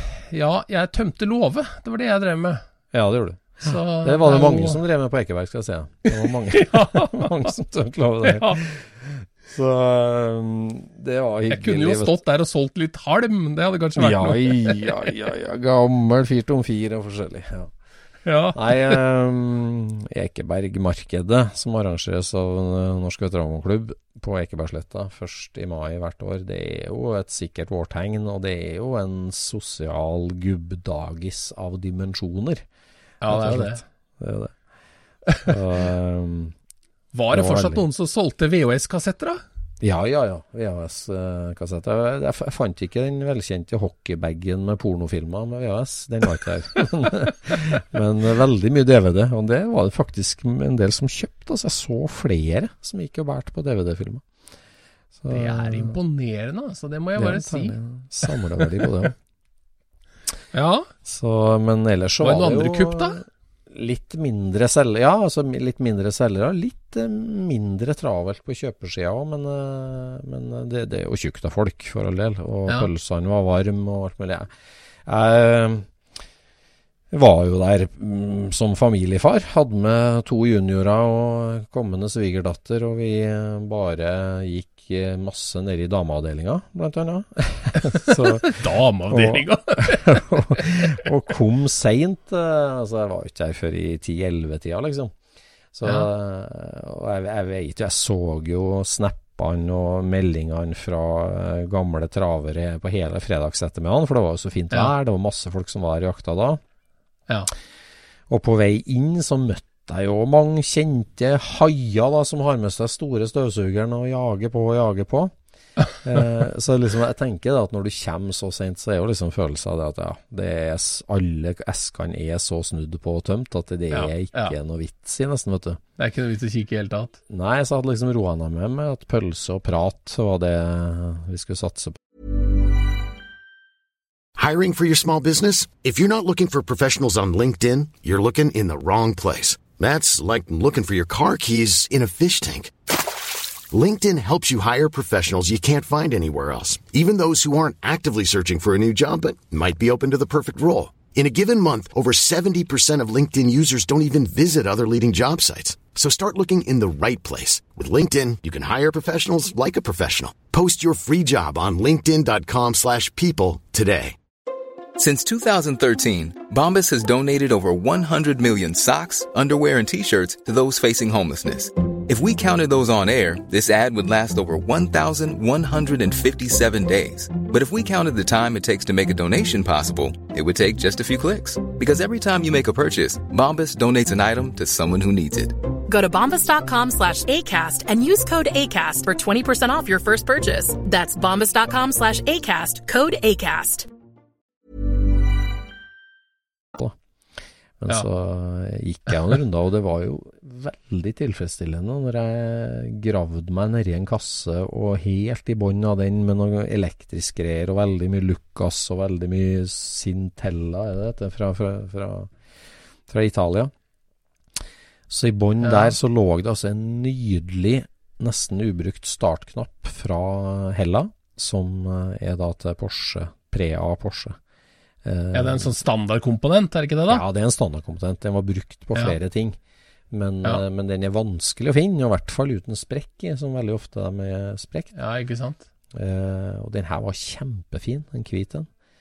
ja, jeg tømte låve. Det var det jeg drev med. Ja, det gjorde du. Så Det var det mange jo- som drev med på Ekeberg, skal jeg si. Det var mange, mange som tømte låve der. ja. Så um, det var hyggelig. Jeg kunne jo stått der og solgt litt halm. Det hadde kanskje vært ja, noe. ja, ja, ja. Gammel firt om fire og forskjellig. Ja. Ja. Nei, um, Ekebergmarkedet, som arrangeres av uh, Norsk veteranklubb på Ekebergsletta først i mai hvert år, det er jo et sikkert vårtegn, og det er jo en sosial gubbdagis av dimensjoner. ja, det er jo er det. Det er det. Og, um, Var Det fortsatt noen som solgte VHS-kassetter, da? Ja, ja, ja. VHS-kassett. Jeg, jeg, jeg fant ikke den velkjente hockeybagen med pornofilmer med VHS. Den var ikke der. Men, men veldig mye DVD. Og det var det faktisk en del som kjøpte. Altså, jeg så flere som gikk og bærte på DVD-filmer. Det er imponerende, altså. Det må jeg bare si. Samleverdi på det. Ja. Så, men ellers så Var det var noen andre jo kupp, da? Litt mindre selgere, ja. Altså litt mindre selgere. Litt eh, mindre travelt på kjøpersida òg, men, eh, men det, det er jo tjukt av folk, for all del. Og Ja. pølsene var varme og alt mulig. Jeg var jo der mm, som familiefar. Hadde med to juniorer og kommende svigerdatter, og vi eh, bare gikk eh, masse nede i dameavdelinga, blant annet. Så Dameavdelinga. og, og kom seint. eh, Altså, jeg var ikke der før i 10-11-tida, liksom. Så og jeg, jeg vet jo, jeg så jo snappene og meldingene fra gamle travere på hele fredagsettermiddagen, for det var jo så fint Ja. vær. Det var masse folk som var her i jakta da. Ja. Og på vei inn så møtte jeg jo mange kjente haier da, som har med seg store støvsugeren og jager på og jager på. eh, så liksom jeg tenker da at når du kommer så sent, så er jo liksom følelsen av det at ja, det er alle eskene er så snudd på og tømt at det Ja, er ikke ja. noe vits i, nesten, vet du. Det er ikke noe vits å kikke i det hele tatt. Nei, så hadde liksom roa meg med, at pølse og prat var det vi skulle satse på. Hiring for your small business? If you're not looking for professionals on LinkedIn, you're looking in the wrong place. That's like looking for your car keys in a fish tank. LinkedIn helps you hire professionals you can't find anywhere else, even those who aren't actively searching for a new job but might be open to the perfect role. In a given month, over 70% of LinkedIn users don't even visit other leading job sites. So start looking in the right place. With LinkedIn, you can hire professionals like a professional. Post your free job on linkedin.com/people slash people today. Since 2013, Bombas has donated over 100 million socks, underwear, and t-shirts to those facing homelessness. If we counted those on air, this ad would last over 1,157 days. But if we counted the time it takes to make a donation possible, it would take just a few clicks. Because every time you make a purchase, Bombas donates an item to someone who needs it. Go to bombas.com slash ACAST and use code ACAST for 20% off your first purchase. That's bombas.com slash ACAST, code ACAST. Men Ja. så gikk jeg en runde, og det var jo veldig tilfredsstillende når jeg gravde meg nedi en kasse og helt i bånn av den med noe elektrisk greier og veldig mye Lucas og veldig mye Sintella, er det dette, fra, fra, fra, fra Italia. Så i bånn Ja. der så lå det altså en nydelig, nesten ubrukt startknapp fra Hella, som eh, er da til Porsche, Prea Porsche. Eh, Er en sånn standardkomponent, er det ikke det, da? ja, det er en standardkomponent. Den var brukt på Ja. flere ting. Men, Ja. eh, men den er vanskelig å finne, og i hvert fall uten sprekk i, som veldig ofte er med sprekk. Ja, ikke sant? Eh, og den her var kjempefin, en hvit en.